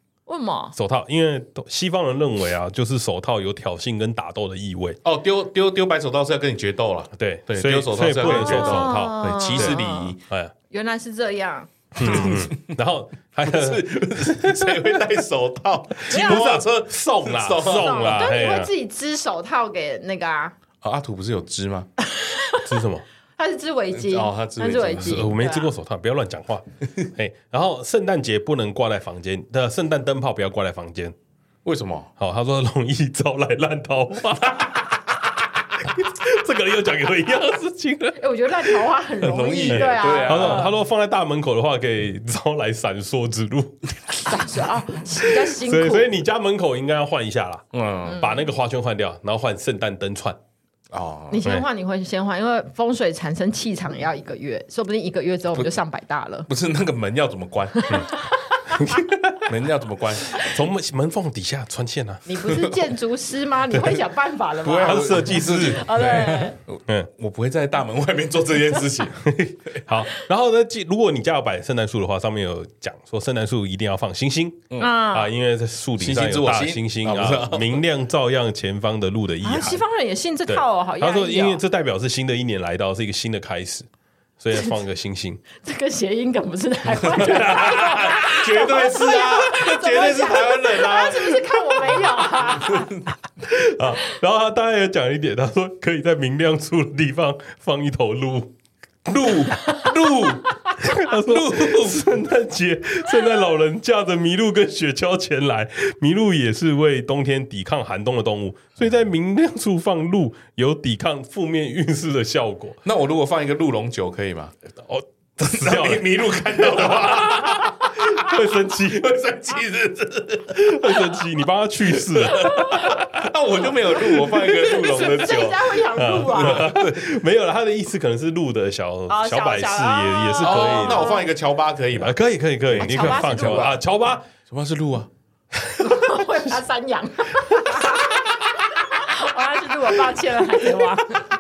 为什么？手套，因为都西方人认为啊，就是手套有挑衅跟打斗的意味，哦，丢丢丢白手套是要跟你决斗了，对对所以丢手套所以是要不能送跟手人决斗套，对，歧视礼仪，哎，嗯原来是这样，然后还 有是谁会戴手套？骑有摩托车送啦 送送啦，但哎你会呀，自己织手套给那个啊？啊阿土不是有织吗？是什么？它是织围嗯巾，哦它织围巾它围是巾，呃我没对啊织过手套，不要乱讲呃话。哎，然后圣诞节不能挂在房间，的圣诞灯泡不要挂在房间，为什么？好，他说容易招来烂桃花。 这个又讲给我一样的事情了。哎，我觉得烂桃花很 很容易对啊，对啊他说：“他说放在大门口的话，可以招来闪烁之路，但 是啊，比较辛苦所以所以你家门口应该要换一下啦，嗯把那个花圈换掉，然后换圣诞灯串。啊，你先换，你会先换，因为风水产生气场也要一个月，说不定一个月之后我们就上百大了。不是那个门要怎么 关？门要怎么关？从门门缝底下穿线啊。你不是建筑师吗？你会想办法了不会啊吗？他是设计师好嘞，嗯，我不会在大门外面做这件事情。好。然后呢，记如果你家有摆圣诞树的话，上面有讲说圣诞树一定要放星星啊啊，因为在树顶上嗯星星之有我大心星星啊不是啊啊，明亮照亮前方的路的意啊，涵。西方人也信这对套哦，好他压说，抑因为哦。这代表是新的一年来到，是一个新的开始，所以要放一个星星。这个谐音梗不是台湾人， 绝对是啊，这 绝对是台湾人啊！他是不是看我没有啊？啊，然后他当然也讲一点，他说可以在明亮处的地方放一头鹿，鹿鹿。他说：“圣诞节，圣诞老人驾着麋鹿跟雪橇前来，麋鹿也是为冬天抵抗寒冬的动物，所以在明亮处放鹿有抵抗负面运势的效果。那我如果放一个鹿茸酒可以吗？哦，死掉了，迷路看到的话，会生气，会生气是不是？会生气，你帮他去世了， 那我就没有鹿，我放一个鹿茸 的这酒人。家会养鹿 啊？ 没有了。他的意思可能是鹿的小、哦小百事也小哦也是可以哦的，那我放一个乔巴可以吧啊，？可以可以可以，啊你乔可以巴放是鹿乔巴啊啊，乔巴乔巴是鹿啊，会把山羊。我要去录，我抱歉了，海贼王。